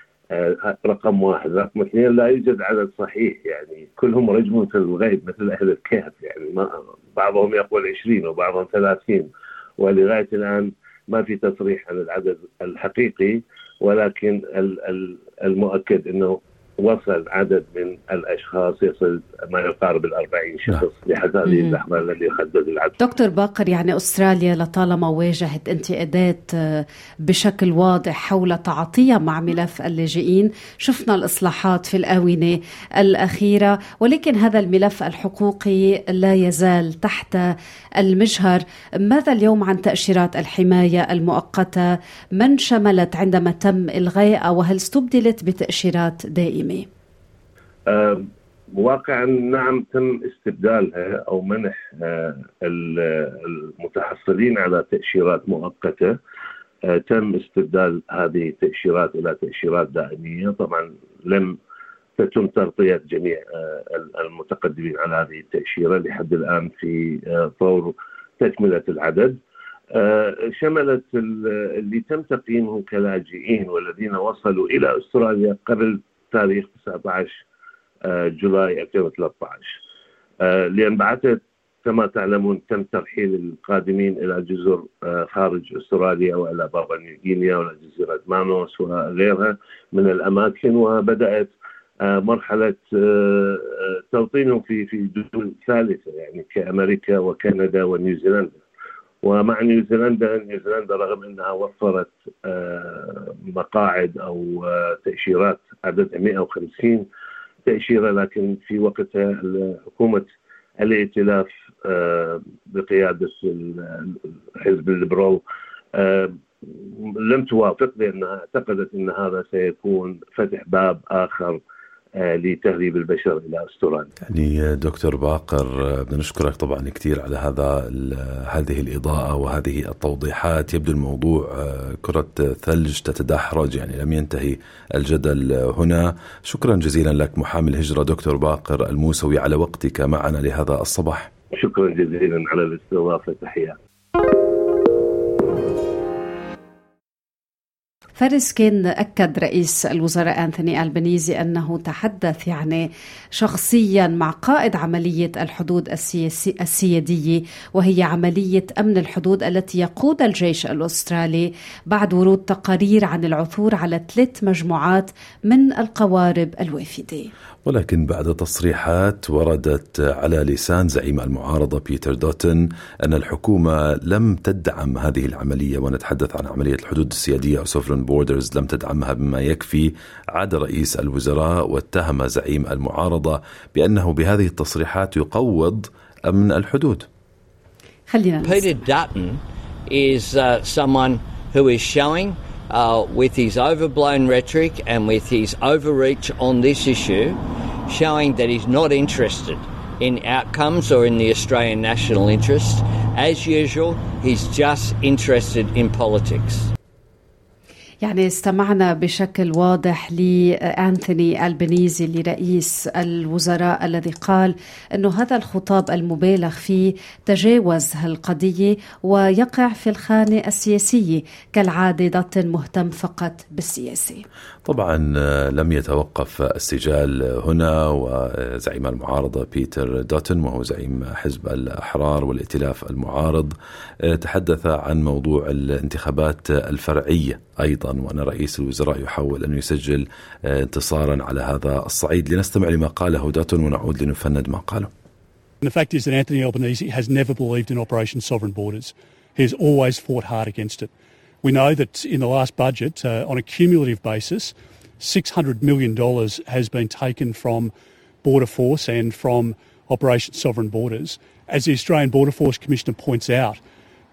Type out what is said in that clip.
آه، رقم واحد، رقم اثنين لا يوجد عدد صحيح يعني كلهم رجم في الغيب مثل أهل الكهف يعني ما بعضهم يقول 20 وبعضهم 30 ولغاية الآن ما في تصريح عن العدد الحقيقي ولكن المؤكد إنه وصل عدد من الأشخاص يصل ما يقارب ال 40 شخص لحد هذه اللحظه الذي يحدد العدد. دكتور باقر يعني أستراليا لطالما واجهت انتقادات آه، بشكل واضح حول تعاطيها مع ملف اللاجئين، شفنا الإصلاحات في الآونة الأخيرة ولكن هذا الملف الحقوقي لا يزال تحت المجهر، ماذا اليوم عن تأشيرات الحماية المؤقتة؟ من شملت عندما تم إلغائها؟ وهل استبدلت بتأشيرات دائمه؟ العلمي؟ واقعا نعم تم استبدالها أو منح آه، المتحصلين على تأشيرات مؤقتة آه، تم استبدال هذه التأشيرات إلى تأشيرات دائمية طبعا لم تتم تغطية جميع آه، المتقدمين على هذه التأشيرة لحد الآن في طور تكملة العدد شملت اللي تم تقييمهم كلاجئين والذين وصلوا إلى أستراليا قبل تاريخ 19 آه، جولاي 2013 آه، لأن بعد كما تعلمون تم ترحيل القادمين إلى جزر آه، خارج أستراليا وإلى بابا نيوغينيا وإلى جزيرة مانوس وغيرها من الأماكن وبدأت مرحلة توطينهم في في دول ثالثة يعني كأمريكا وكندا ونيوزيلندا. ومع نيوزيلندا نيوزيلندا رغم إنها وفرت مقاعد أو آه، تأشيرات عددها 150 تأشيرة لكن في وقتها حكومه الائتلاف آه، بقيادة حزب الليبرال لم توافق لأنها اعتقدت إن هذا سيكون فتح باب آه، لتهريب البشر إلى استراليا. يعني دكتور باقر بدنا نشكرك طبعا كثير على هذا هذه الإضاءة وهذه التوضيحات يبدو الموضوع آه، كرة ثلج تتدحرج يعني لم ينتهي الجدل هنا شكرا جزيلا لك محامي الهجرة دكتور باقر الموسوي على وقتك معنا لهذا الصباح. شكرا جزيلا على الاستضافة تحياتي. فارس كان أكد رئيس الوزراء أنثوني ألبنيزي أنه تحدث يعني شخصيا مع قائد عملية الحدود السياسي السيادية وهي عملية أمن الحدود التي يقود الجيش الأسترالي بعد ورود تقارير عن العثور على ثلاث مجموعات من القوارب الوافدة. ولكن بعد تصريحات وردت على لسان زعيم المعارضة بيتر دوتن أن الحكومة لم تدعم هذه العملية ونتحدث عن عملية الحدود السيادية. أو سوفرن بوردرز لم تدعمها بما يكفي عاد رئيس الوزراء واتهم زعيم المعارضة بأنه بهذه التصريحات يقوض أمن الحدود خلينا Peter Dutton is uh, someone who is showing uh, with his overblown rhetoric and with his overreach on this issue, showing that he's not interested in outcomes or in the Australian national interest. As usual, he's just interested in politics. يعني استمعنا بشكل واضح لأنثوني البنيزي لرئيس الوزراء الذي قال أنه هذا الخطاب المبالغ فيه تجاوز هالقضية ويقع في الخانة السياسية كالعادة داتن مهتم فقط بالسياسة. طبعا لم يتوقف السجال هنا وزعيم المعارضة بيتر دوتن وهو زعيم حزب الأحرار والائتلاف المعارض تحدث عن موضوع الانتخابات الفرعية أيضا. وأن رئيس الوزراء يحاول أن يسجل انتصارا على هذا الصعيد لنستمع لما قاله داتون ونعود لنفند ما قاله The fact is that Anthony Albanese has never believed in Operation Sovereign Borders. He has always fought hard against it. We know that in the last budget, uh, on a cumulative basis, $600 million has been taken from Border Force and from Operation Sovereign Borders. As the Australian Border Force Commissioner points out,